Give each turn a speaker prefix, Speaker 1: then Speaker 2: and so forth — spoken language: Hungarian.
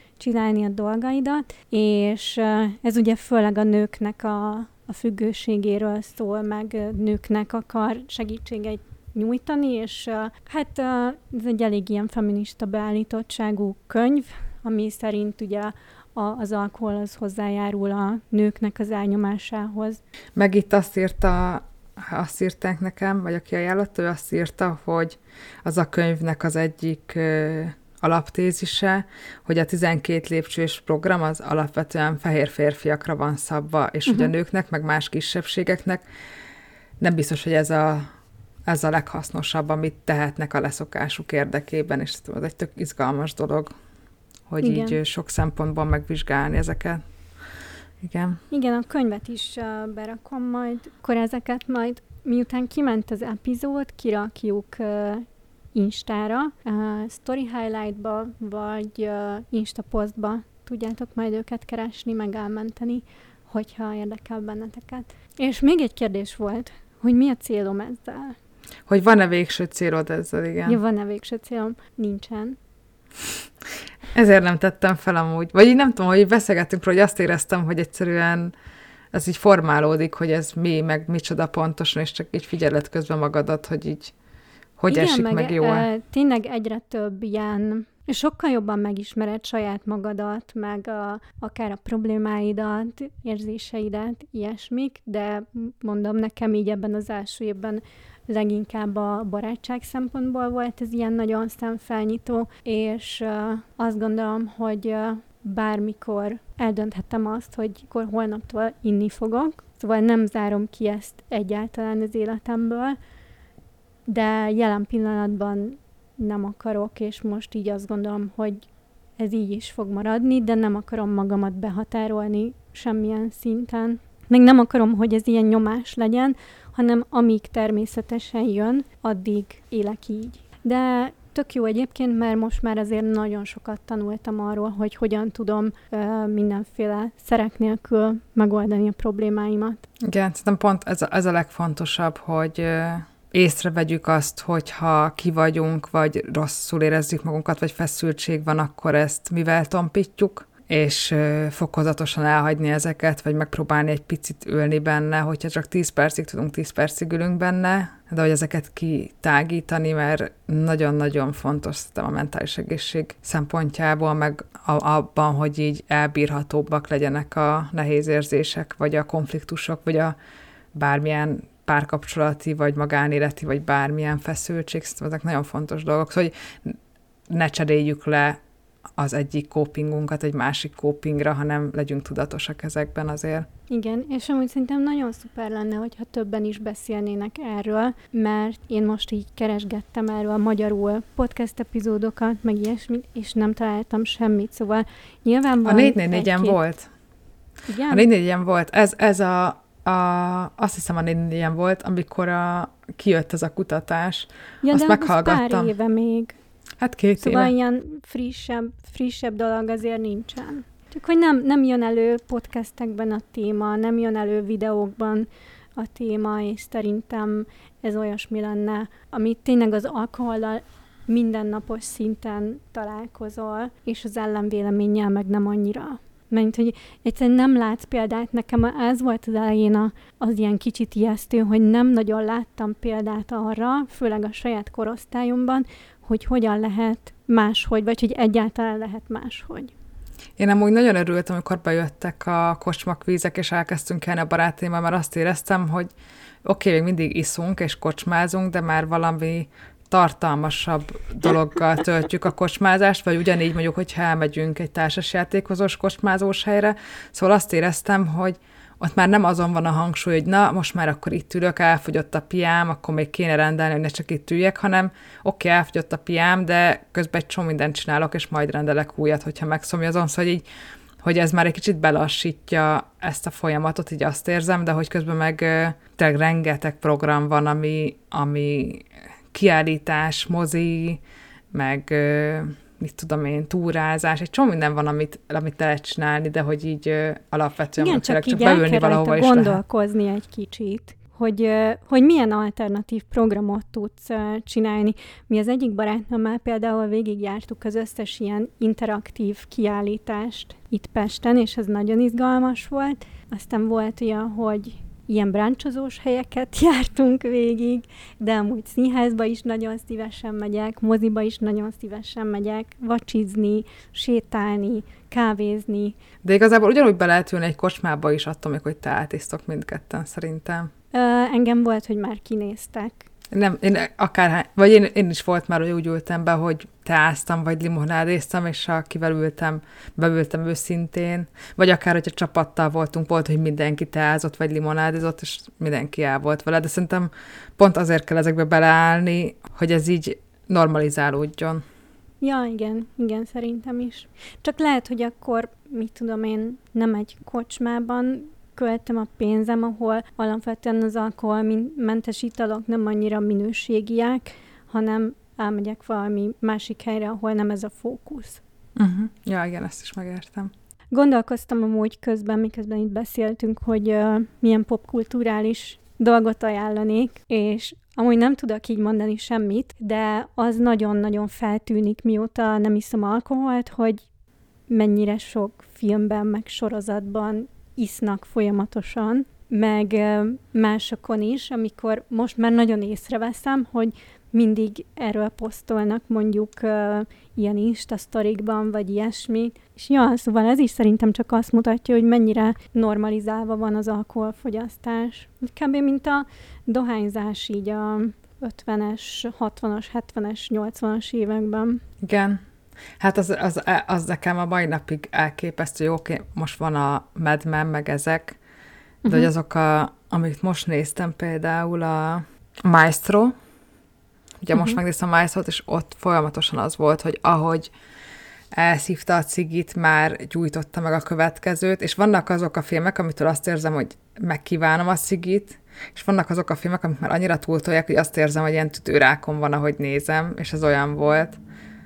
Speaker 1: csinálni a dolgaidat, és ez ugye főleg a nőknek a, a függőségéről szól, meg nőknek akar segítséget nyújtani, és hát ez egy elég ilyen feminista beállítottságú könyv, ami szerint ugye a, az alkohol az hozzájárul a nőknek az elnyomásához.
Speaker 2: Meg itt azt írta, azt írták nekem, vagy aki ajánlotta, ő azt írta, hogy az a könyvnek az egyik alaptézise, hogy a 12 lépcsős program az alapvetően fehér férfiakra van szabva, és uh-huh. hogy a mhm. nőknek, meg más kisebbségeknek nem biztos, hogy ez a ez a leghasznosabb, amit tehetnek a leszokásuk érdekében, és ez egy tök izgalmas dolog, hogy Igen. így sok szempontból megvizsgálni ezeket. Igen.
Speaker 1: Igen, a könyvet is uh, berakom majd, akkor ezeket majd, miután kiment az epizód, kirakjuk uh, Instára, uh, Story Highlightba, vagy uh, Insta postba tudjátok majd őket keresni, meg elmenteni, hogyha érdekel benneteket. És még egy kérdés volt, hogy mi a célom ezzel?
Speaker 2: Hogy van-e végső célod ezzel, igen?
Speaker 1: Ja, van-e végső célom? Nincsen.
Speaker 2: Ezért nem tettem fel amúgy. Vagy így nem tudom, hogy beszélgettünk róla, hogy azt éreztem, hogy egyszerűen ez így formálódik, hogy ez mi, meg micsoda pontosan, és csak így figyeled közben magadat, hogy így hogy Igen, esik meg, meg jól. E,
Speaker 1: tényleg egyre több ilyen és sokkal jobban megismered saját magadat, meg a, akár a problémáidat, érzéseidet, ilyesmik, de mondom, nekem így ebben az első évben leginkább a barátság szempontból volt ez ilyen nagyon szemfelnyitó, és azt gondolom, hogy bármikor eldönthetem azt, hogy akkor holnaptól inni fogok, szóval nem zárom ki ezt egyáltalán az életemből, de jelen pillanatban nem akarok, és most így azt gondolom, hogy ez így is fog maradni, de nem akarom magamat behatárolni semmilyen szinten. Még nem akarom, hogy ez ilyen nyomás legyen, hanem amíg természetesen jön, addig élek így. De tök jó egyébként, mert most már azért nagyon sokat tanultam arról, hogy hogyan tudom uh, mindenféle szerek nélkül megoldani a problémáimat.
Speaker 2: Igen, szerintem pont ez a, ez a legfontosabb, hogy uh, észrevegyük azt, hogyha ki vagyunk, vagy rosszul érezzük magunkat, vagy feszültség van, akkor ezt mivel tompítjuk, és fokozatosan elhagyni ezeket, vagy megpróbálni egy picit ülni benne, hogyha csak 10 percig tudunk, 10 percig ülünk benne, de hogy ezeket kitágítani, mert nagyon-nagyon fontos a mentális egészség szempontjából, meg abban, hogy így elbírhatóbbak legyenek a nehéz érzések, vagy a konfliktusok, vagy a bármilyen párkapcsolati, vagy magánéleti, vagy bármilyen feszültség, ezek nagyon fontos dolgok, szóval, hogy ne cseréljük le az egyik copingunkat egy másik copingra, hanem legyünk tudatosak ezekben azért.
Speaker 1: Igen, és amúgy szerintem nagyon szuper lenne, hogyha többen is beszélnének erről, mert én most így keresgettem erről magyarul podcast epizódokat, meg ilyesmit, és nem találtam semmit, szóval nyilván van
Speaker 2: A 444-en volt. Igen? A 444-en volt. Ez, ez a, a, azt hiszem a 444-en volt, amikor a, kijött ez a kutatás.
Speaker 1: Ja, azt de meghallgattam. pár éve még.
Speaker 2: Hát két
Speaker 1: szóval
Speaker 2: éve.
Speaker 1: ilyen frissebb, frissebb dolog azért nincsen. Csak hogy nem, nem jön elő podcastekben a téma, nem jön elő videókban a téma, és szerintem ez olyasmi lenne, amit tényleg az alkohollal mindennapos szinten találkozol, és az ellenvéleménnyel meg nem annyira. Mert hogy egyszerűen nem látsz példát. Nekem ez volt az elején a, az ilyen kicsit ijesztő, hogy nem nagyon láttam példát arra, főleg a saját korosztályomban, hogy hogyan lehet máshogy, vagy hogy egyáltalán lehet máshogy.
Speaker 2: Én amúgy nagyon örültem, amikor bejöttek a kocsmakvízek, és elkezdtünk elni a barátaimmal, mert azt éreztem, hogy oké, okay, még mindig iszunk és kocsmázunk, de már valami tartalmasabb dologgal töltjük a kocsmázást, vagy ugyanígy mondjuk, hogyha elmegyünk egy társasjátékozós kocsmázós helyre. Szóval azt éreztem, hogy ott már nem azon van a hangsúly, hogy na, most már akkor itt ülök, elfogyott a piám, akkor még kéne rendelni, hogy ne csak itt üljek, hanem oké, okay, elfogyott a piám, de közben egy csomó mindent csinálok, és majd rendelek újat, hogyha megszomjazom, szóval így hogy ez már egy kicsit belassítja ezt a folyamatot, így azt érzem, de hogy közben meg tényleg rengeteg program van, ami, ami kiállítás, mozi, meg mit tudom én, túrázás, egy csomó minden van, amit, amit lehet csinálni, de hogy így ö, alapvetően
Speaker 1: Igen, csak, csak beülni valahova is gondolkozni lehet. egy kicsit, hogy, hogy milyen alternatív programot tudsz csinálni. Mi az egyik barátnőmmel például végigjártuk az összes ilyen interaktív kiállítást itt Pesten, és ez nagyon izgalmas volt. Aztán volt olyan, hogy ilyen bráncsozós helyeket jártunk végig, de amúgy színházba is nagyon szívesen megyek, moziba is nagyon szívesen megyek, vacsizni, sétálni, kávézni.
Speaker 2: De igazából ugyanúgy be lehet ülni egy kocsmába is attól, hogy te átisztok mindketten szerintem.
Speaker 1: Ö, engem volt, hogy már kinéztek.
Speaker 2: Nem, én akár, vagy én, én is volt már, hogy úgy ültem be, hogy teáztam, vagy limonádéztam, és akivel ültem, beültem őszintén, vagy akár, hogyha csapattal voltunk, volt, hogy mindenki teázott, vagy limonádézott, és mindenki el volt vele, de szerintem pont azért kell ezekbe beleállni, hogy ez így normalizálódjon.
Speaker 1: Ja, igen, igen, szerintem is. Csak lehet, hogy akkor, mit tudom én, nem egy kocsmában költem a pénzem, ahol alapvetően az alkoholmentes italok nem annyira minőségiek, hanem elmegyek valami másik helyre, ahol nem ez a fókusz.
Speaker 2: Uh-huh. Ja, igen, ezt is megértem.
Speaker 1: Gondolkoztam amúgy közben, miközben itt beszéltünk, hogy uh, milyen popkulturális dolgot ajánlanék, és amúgy nem tudok így mondani semmit, de az nagyon-nagyon feltűnik, mióta nem iszom alkoholt, hogy mennyire sok filmben, meg sorozatban isznak folyamatosan, meg másokon is, amikor most már nagyon észreveszem, hogy mindig erről posztolnak mondjuk uh, ilyen Insta sztorikban, vagy ilyesmi. És ja, szóval ez is szerintem csak azt mutatja, hogy mennyire normalizálva van az alkoholfogyasztás. Kb. mint a dohányzás így a 50-es, 60-as, 70-es, 80-as években.
Speaker 2: Igen, Hát az, az, az nekem a mai napig elképesztő, jó, oké, most van a Mad Men, meg ezek, de uh-huh. hogy mhm. azok, a, amit most néztem például a Maestro, ugye uh-huh. most mhm. megnéztem a Maestro-t, és ott folyamatosan az volt, hogy ahogy elszívta a cigit, már gyújtotta meg a következőt, és vannak azok a filmek, amitől azt érzem, hogy megkívánom a cigit, és vannak azok a filmek, amik már annyira túltolják, hogy azt érzem, hogy ilyen tüdőrákom van, ahogy nézem, és ez olyan volt.